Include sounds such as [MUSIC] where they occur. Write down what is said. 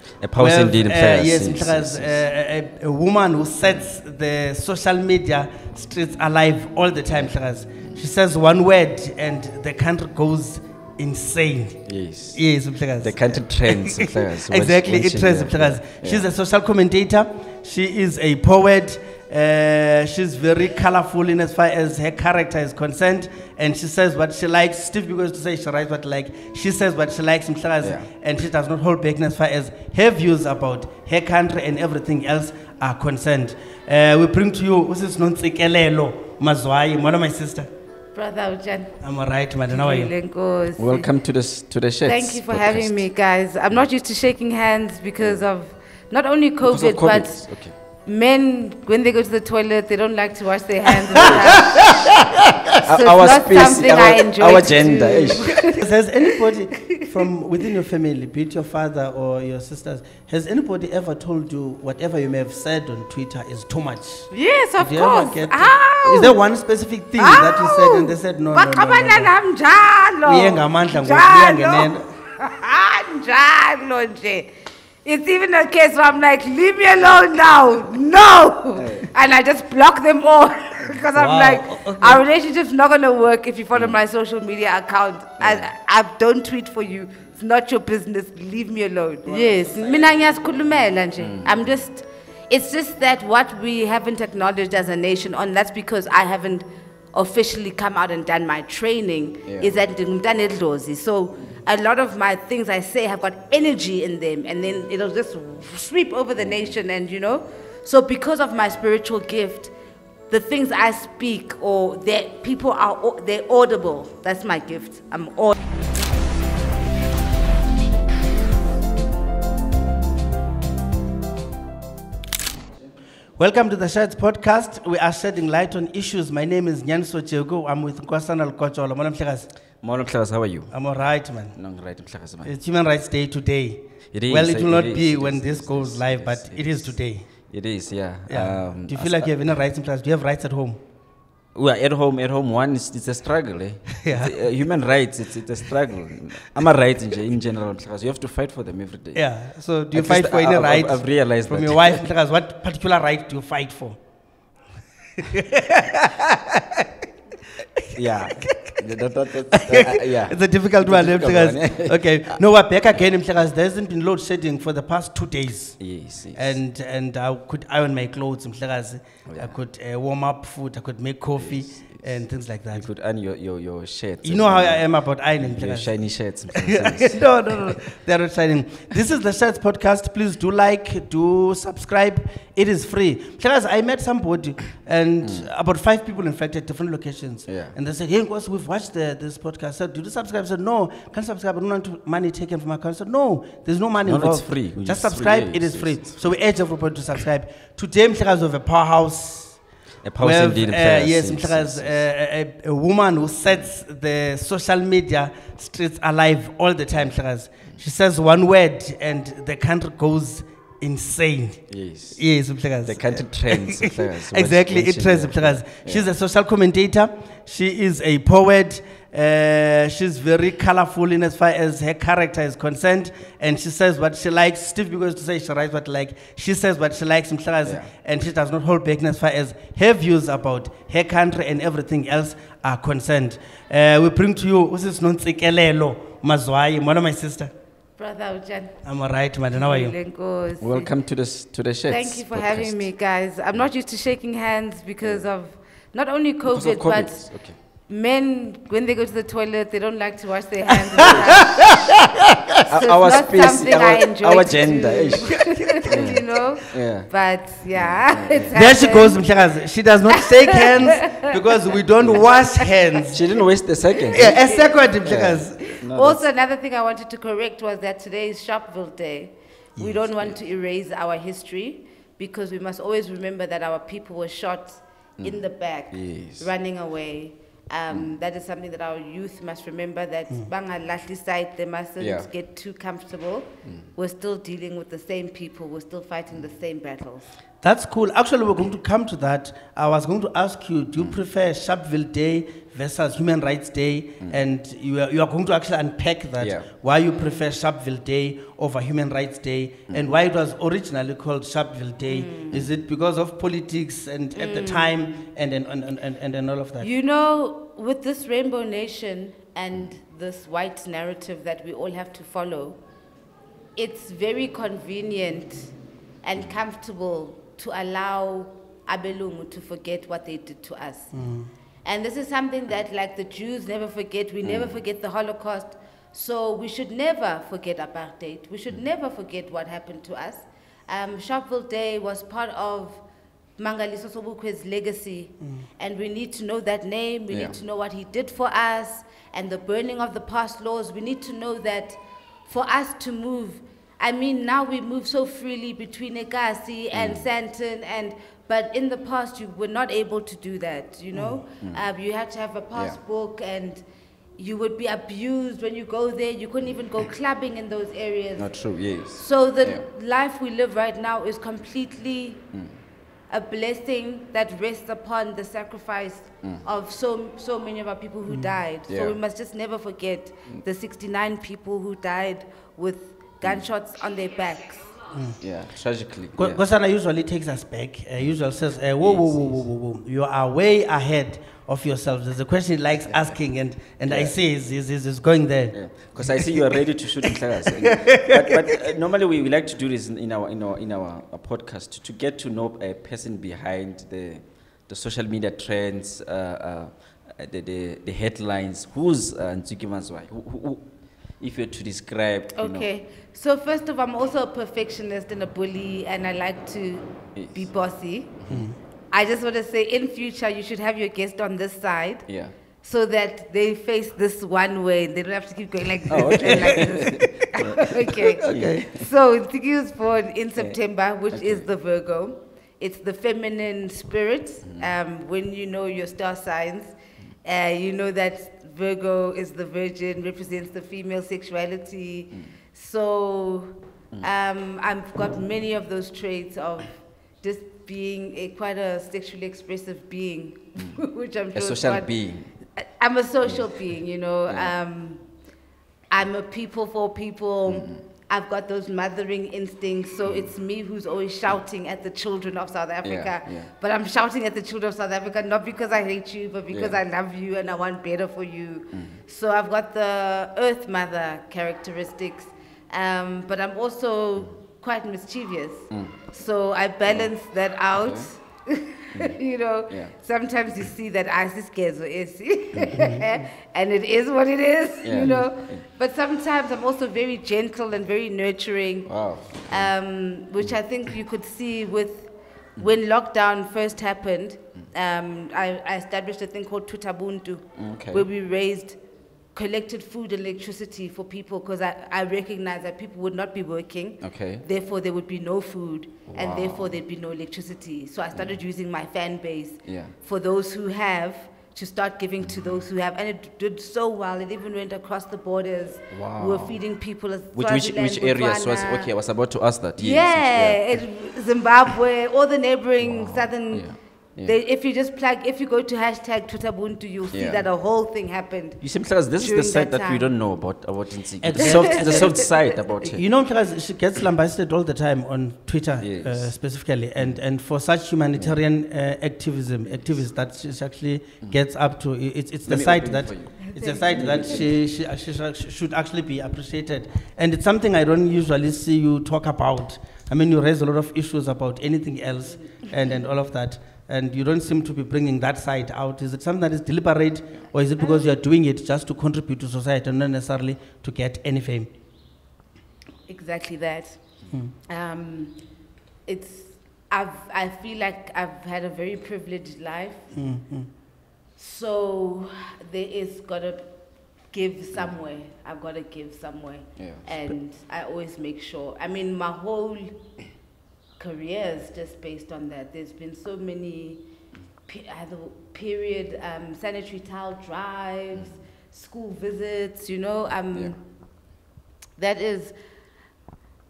A pause We have, indeed, uh, yes, Mhlekazi, uh, a, a woman who sets the social media streets alive all the time, Mhlekazi. She says one word and the country goes insane. Yes. Yes. The country trends. [LAUGHS] Exactly, it trends, yeah, yeah. She's a social commentator. She is a poet. Uh, she's very colorful in as far as her character is concerned, and she says what she likes. Steve used to say she writes what like. She says what she likes, Yeah. and she does not hold back as far as her views about her country and everything else are concerned. Uh, we bring to you this Usis Nontsikelelo Mazwai, one of my sister. Brother Ujan. I'm alright, madam. How are you? Welcome to the to the shirts. Thank you for podcast. having me, guys. I'm not used to shaking hands because of not only COVID, of COVID. but okay. Men, when they go to the toilet, they don't like to wash their hands. in the house. [LAUGHS] so it's our not space, something our, I enjoy our gender. eh. [LAUGHS] has anybody from within your family, be it your father or your sisters, has anybody ever told you whatever you may have said on Twitter is too much? Yes, of Did you ever course. get- Is there one specific thing that you said and they said no, no, no, no, Baxabana no. nam njalo. Uye ngamandla ngoku, Njalo. uyangenela. [LAUGHS] Njalo nje. It's even a case where I'm like, leave me alone now. No. And I just block them all. [LAUGHS] Because I'm Wow, like, okay. our relationship's not going to work if you follow hmm. my social media account. I, I don't tweet for you. It's not your business. Leave me alone. Yes. Mina ngiyasikhulumela nje. Hmm. I'm just, it's just that what we haven't acknowledged as a nation, and that's because I haven't officially come out and done my training, Yeah. is that ndingumntana edlozi. So a lot of my things I say have got energy in them, and then it'll just sweep over the nation, and you know. So because of my spiritual gift, the things I speak or that people are they're audible. That's my gift. I'm audible. Welcome to the Shedds podcast. We are shedding light on issues. My name is Nyanso Chego. I'm with Nkosana Kocholo. Madam Mhlekazi, Molo Mhlekazi, how are you? I'm all right, man. No, right, Mhlekazi, man. It's Human Rights Day today. It is, Well, it will not be it when is, this goes live, but it is. today. It is, yeah. Yeah. Um, Do you feel like you have any rights in class? Do you have rights at home? Well, at home, at home, one, it's, it's a struggle. Eh? [LAUGHS] Yeah. It's, uh, human rights, it's, it's a struggle. I'm a right in, in general, because You have to fight for them every day. Yeah. So do you At fight for any I- I've- rights I've realized from that. your wife? Mhlekazi? What particular right do you fight for? [LAUGHS] Yeah. [LAUGHS] That- that- that- that- uh, yeah. It's a difficult one. Mhlekazi. [LAUGHS] okay. No, we're back again, Mhlekazi. There hasn't been load shedding for the past two days. Yes, yes. And and I could iron my clothes, Mhlekazi. I could uh, warm up food. I could make coffee Yes, and things like you that. could earn your, your, your shirts. You know how I am about ironing, Your shiny shirts. [LAUGHS] No, no, no. They're not shining. This is the Shedds podcast. Please do like, do subscribe. It is free. Guys, I met somebody and about five people, in fact, at different locations. Hmm. Yeah. And they said, Hey, Nkos, we've watched the, this podcast. I said, Did you subscribe? I said, No, can't subscribe. I don't want money taken from my account. I said, No, there's no money No, no, it's involved. free. Just It's free. subscribe. Yeah, it is free. it's So we urge everybody to subscribe. Today, Mhlekazi of a powerhouse. A powerhouse have, indeed. uh, Mhlekazi. yes, uh, a, a woman who sets the social media streets alive all the time. Mhlekazi. She says one word and the country goes insane. Yes. Yes, Mhlekazi. The country trends. [LAUGHS] Exactly, it trends. yeah, Mhlekazi. yeah. She's a social commentator. She is a poet. Uh, she's very colorful in as far as her character is concerned, and she says what she likes. Steve Biko used to say she writes what like. She says what she likes, Yeah. and she does not hold back as far as her views about her country and everything else are concerned. Uh, we bring to you Usis Nontsikelelo Mazwai, one of my sister. Brother Ujan. I'm all right, madam. How are you? Welcome to the s- to the shirts. Thank you for podcast. having me, guys. I'm not used to shaking hands because of not only COVID, COVID. but okay. men, when they go to the toilet, they don't like to wash their hands. in the house. so it's our not space, something our, I enjoy our gender. [LAUGHS] you know. Yeah. But yeah, [LAUGHS] it's There she goes, Mhlekazi. She does not shake [LAUGHS] hands because we don't wash hands. She didn't waste a second. Yeah, a second, Mhlekazi. No, also, another thing I wanted to correct was that today is Sharpeville Day. we don't want to erase our history because we must always remember that our people were shot in mm. the back, Yes. running away. Um, mm. that is something that our youth must remember that mm. bangalahli side they mustn't Yeah. get too comfortable. We're still dealing with the same people. We're still fighting the same battles. That's cool. Actually, we're going to come to that. I was going to ask you, do you prefer Sharpeville Day versus Human Rights Day? Mm. And you are, you are going to actually unpack that, Yeah. why you prefer Sharpeville Day over Human Rights Day, mm. and why it was originally called Sharpeville Day. Mm. Is it because of politics and at the time and, and, and, and, and, and all of that? You know, with this Rainbow Nation and this white narrative that we all have to follow, it's very convenient and comfortable to allow Abelungu to forget what they did to us. And this is something that, like the Jews never forget, we never mm. forget the Holocaust. So we should never forget apartheid. We should mm. never forget what happened to us. Um, Sharpeville Day was part of Mangaliso Sobukwe's legacy, mm. and we need to know that name. We Yeah. need to know what he did for us, and the burning of the pass laws. We need to know that for us to move. I mean, now we move so freely between Ekasi and Sandton, and but in the past you were not able to do that. You know, Um, you had to have a passbook, and you would be abused when you go there. You couldn't even go clubbing in those areas. Not true, yes. So the Yeah. life we live right now is completely mm. a blessing that rests upon the sacrifice of so so many of our people who died. Yeah. So we must just never forget the 69 people who died with gunshots on their backs. Yeah, tragically. Ko- yeah. Usually takes us back. Uh, usually says, uh, whoa, whoa, whoa, whoa, whoa, whoa. You are way ahead of yourself. There's a question he likes asking, and, and I see he's, he's, he's going there. Because I see you are ready to shoot in class. [LAUGHS] but but uh, normally we, we like to do this in, in our in our in our uh, podcast to, to get to know a person behind the the social media trends, uh, uh, the, the the headlines. Who's uh, Ntsiki Mazwai? Who, who, if you're to describe, you know, Okay. So first of all, I'm also a perfectionist and a bully, and I like to be Yes. bossy. I just want to say, in future, you should have your guest on this side. yeah. so that they face this one way. And they don't have to keep going like this Oh, okay. like this. [LAUGHS] okay. [LAUGHS] Okay. So Tiki was born in September, which is the Virgo. It's the feminine spirit. Um, when you know your star signs, uh, you know that Virgo is the virgin, represents the female sexuality. So um, I've got many of those traits of just being a quite a sexually expressive being, [LAUGHS] which I'm sure A social quite- being. I'm a social being, you know. Yeah. Um, I'm a people for people. Mm-hmm. I've got those mothering instincts, so it's me who's always shouting at the children of South Africa. yeah. But I'm shouting at the children of South Africa not because I hate you, but because Yeah. I love you and I want better for you. So I've got the Earth Mother characteristics, um, but I'm also quite mischievous. Mm. So I balance that out. [LAUGHS] [LAUGHS] you know, Yeah. sometimes you see that or is, [LAUGHS] and it is what it is, Yeah. you know. But sometimes I'm also very gentle and very nurturing, Wow. um, which I think you could see with when lockdown first happened. Um, I, I established a thing called Tutabuntu, Okay. where we raised collected food and electricity for people because I, I recognized that people would not be working. Okay. Therefore, there would be no food, and therefore there'd be no electricity. So I started mm. using my fan base Yeah. for those who have to start giving to mm-hmm. those who have, and it did so well. It even went across the borders. Wow. We were feeding people as Which which which areas was okay? I was about to ask that. Yes, Yeah, it, Zimbabwe, all the neighboring southern. Yeah, yeah. They, if you just plug, if you go to hashtag Tutabuntu, you'll see Yeah. that a whole thing happened. You see, because this is the side that that, we don't know about about Ntsiki. The Exactly. soft, the soft side about it. You know, Mhlekazi, she gets lambasted all the time on Twitter, Yes. uh, specifically, and and for such humanitarian uh, activism, activists that she actually gets up to, i- it's it's the Let side that it's a side that she, she she should actually be appreciated, and it's something I don't usually see you talk about. I mean, you raise a lot of issues about anything else, and and all of that. And you don't seem to be bringing that side out. Is it something that is deliberate, or is it because you are doing it just to contribute to society and not necessarily to get any fame? Exactly that. Um, it's I've I feel like I've had a very privileged life. Hmm. So there is gotta give somewhere. I've gotta give somewhere. Yeah. And I always make sure. I mean, my whole career is just based on that. There's been so many uh, period um, sanitary towel drives, school visits. You know, um, Yeah. that is